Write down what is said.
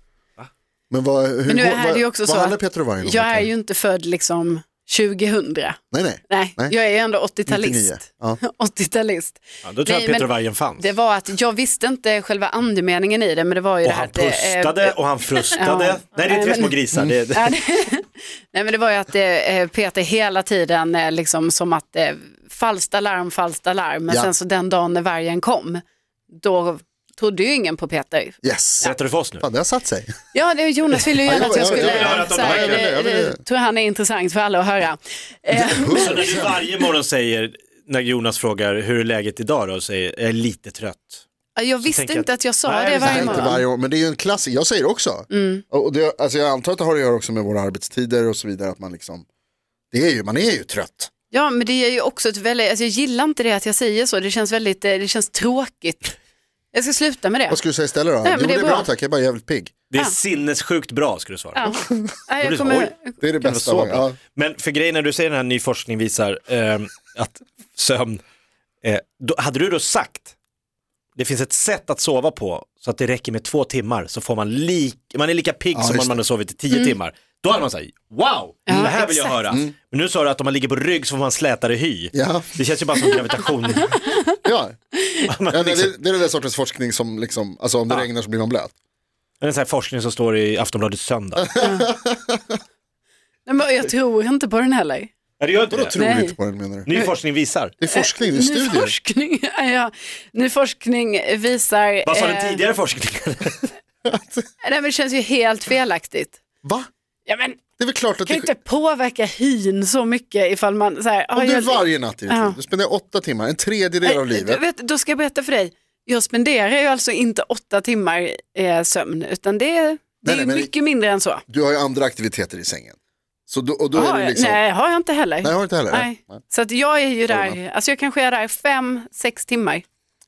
Men vad, hur, Men nu går- är vad, det ju också vad så handlar att Peter och Vargen om? Jag är egentligen? ju inte född liksom 2000. Nej, nej. Nej, Nej. jag är ju ändå 99. 80-talist. Ja. 80-talist. Ja, då tror Nej, jag att Peter men och Vargen fanns. Det var att jag visste inte själva andemeningen i det, men det var ju Och det här han att det, eh, pustade och han frustade. Ja. Nej, det är tre små grisar. Det, det. Ja, det- Nej men det var ju att eh, Peter hela tiden eh, liksom som att eh, falskt alarm, falskt alarm. Men Ja. sen så den dagen när vargen kom, då trodde ju ingen på Peter. Yes, Mm. Berättar du för oss nu? fan det har satt sig. Ja, det, Jonas ville ju Ja, gärna jag- att jag jag- skulle, jag vill höra att de så här, verkligen- det, jag vill- det tror han är intressant för alla att höra. Eh, Så när du varje morgon säger, när Jonas frågar hur är läget idag då, och säger jag är lite trött. jag visste tänker jag- inte att jag sa Nej, det jag visste varje Nej, inte morgon. varje år, men det är ju en klassiker. Jag säger det också. Och och det, alltså jag antar att det har att göra också med våra arbetstider och så vidare. Att man, liksom, det är ju, man är ju trött. Ja, men det är ju också ett väldigt, alltså jag gillar inte det att jag säger så, det känns väldigt, eh, det känns tråkigt. Jag ska sluta med det. Vad ska du säga istället då? Nej, men jo, det är bra. tack, jag är bara jävligt pigg. Det är Ja. sinnessjukt bra skulle du svara. Ja. Nej, blir jag så, kommer, oj. Det är det Kan vara bästa. så av- bra. ja. Men för grejen när du säger den här ny forskning visar ehm, att sömn, eh, då, hade du då sagt det finns ett sätt att sova på så att det räcker med två timmar så får man, lik, man är lika pigg Ja, som just om man det. har sovit i tio timmar. Då hade man sagt wow, Mm. Ja, det här vill jag exakt. höra. Mm. Men nu sa du att om man ligger på rygg så får man slätare hy. Ja. Det känns ju bara som gravitation. Ja. Man Ja, nej, liksom- det, det är den där sortens forskning som, liksom, alltså om det regnar så blir man blöt. Det är en sån här forskning som står i Aftonbladet söndag. nej, men jag tror inte på den heller. Ja, det gör inte Vadå det. tror du Nej. Eh, inte på den menar du? Ny forskning visar. Det är forskning, det är Ny studier. forskning, ja, ny forskning visar... Vad sa eh, den tidigare forskningen? Nej, men det känns ju helt felaktigt. Va? Ja, men, Det är väl klart att kan det ju inte påverka hyn så mycket ifall man så här, ah, Om du jag- varje natt i ditt Ja. liv, du spenderar åtta timmar, en tredjedel av Nej, livet. Vet, då ska jag berätta för dig, jag spenderar ju alltså inte åtta timmar eh, sömn utan det, är- det Nej, är nej, ju men- mycket mindre än så. Du har ju andra aktiviteter i sängen. Så då, och då Har är det jag- liksom, nej, Nej, har jag inte heller. har du inte heller? Nej. Så att jag är ju där, alltså jag kanske är där fem, sex timmar.